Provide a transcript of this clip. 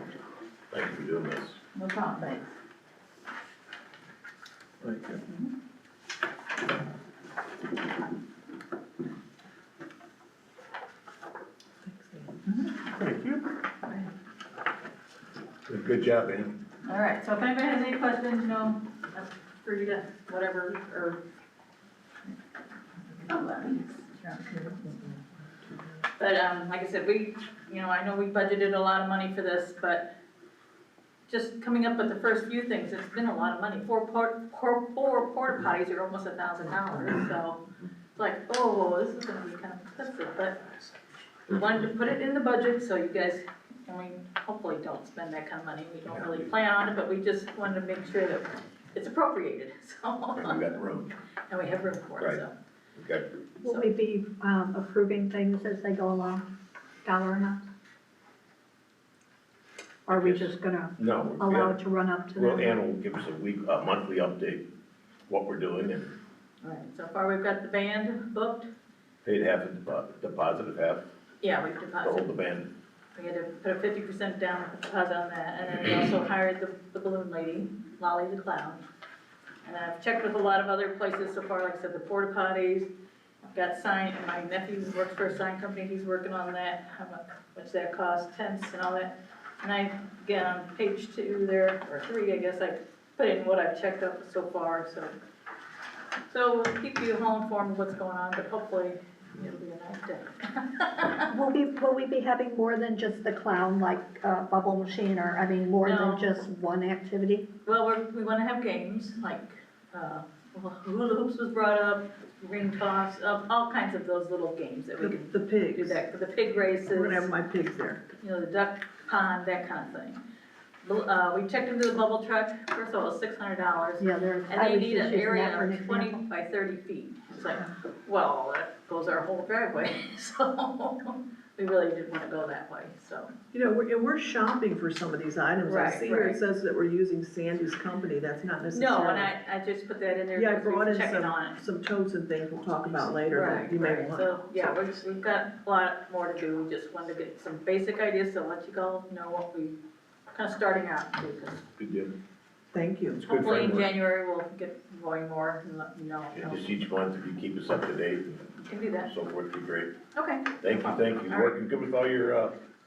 Thank you for doing this. no problem, thanks. Thank you. Thank you. Good job, Ann. All right, so if anybody has any questions, you know, that's for you to, whatever, or. Oh, well, yes. But, um, like I said, we, you know, I know we budgeted a lot of money for this, but just coming up with the first few things, it's been a lot of money. Four port, four, four porta potties are almost a thousand dollars, so it's like, oh, this is gonna be kind of expensive, but we wanted to put it in the budget so you guys, I mean, hopefully don't spend that kind of money. We don't really plan on it, but we just wanted to make sure that it's appropriated, so, And we got room, and we have room for it, so. we got Will we be um, approving things as they go along, dollar amounts? Or Are we Yes. just gonna No, we've allow got- it to run up to them? well, Ann will give us a week, a monthly update, what we're doing and All right, so far we've got the band booked. paid half of the depo- deposit, of half Yeah, we've to deposited. hold the band. We had to put a fifty percent down deposit on that, and then we also hired the, the balloon lady, Lolly the clown. And I've checked with a lot of other places so far, like I said, the porta potties, I've got sign, and my nephew works for a sign company, he's working on that, how much, what's that cost, tents and all that. And I, again, on page two there, or three, I guess, I put in what I've checked up so far, so. So we'll keep you all informed of what's going on, but hopefully it'll be a nice day. Will we, will we be having more than just the clown, like uh, bubble machine, or, I mean, more No. than just one activity? Well, we're, we wanna have games, like, uh, hula hoops was brought up, ring toss, um, all kinds of those little games that we The, can the do pigs, that, for the pig I'm gonna races, have my pigs there. you know, the duck pond, that kind of thing. Bl- Uh, we checked into the bubble truck, first of all, it's six hundred dollars, Yeah, there, and I they was need just using an that area for an of twenty example. by thirty feet. It's like, well, that goes our whole driveway, so, we really didn't wanna go that way, so. You know, we're, and we're shopping for some of these items. I Right, see here right. it says that we're using Sandy's company, that's not necessarily. No, and I, I just put that in there Yeah, I because we brought were in checking on it. some, some totes and things we'll talk about later Right, that you may right, want. so, yeah, we're just, we've got a lot more to do, we just wanted to get some basic ideas, so let you all know what we, kind of starting out, because Good deal. Thank you. It's good hopefully in framework. January we'll get going more and let you know, you And know, Just each month, if you keep us up to date you can do and that, so forth, be great. okay. Thank you, thank you, All right. working good with all your, uh,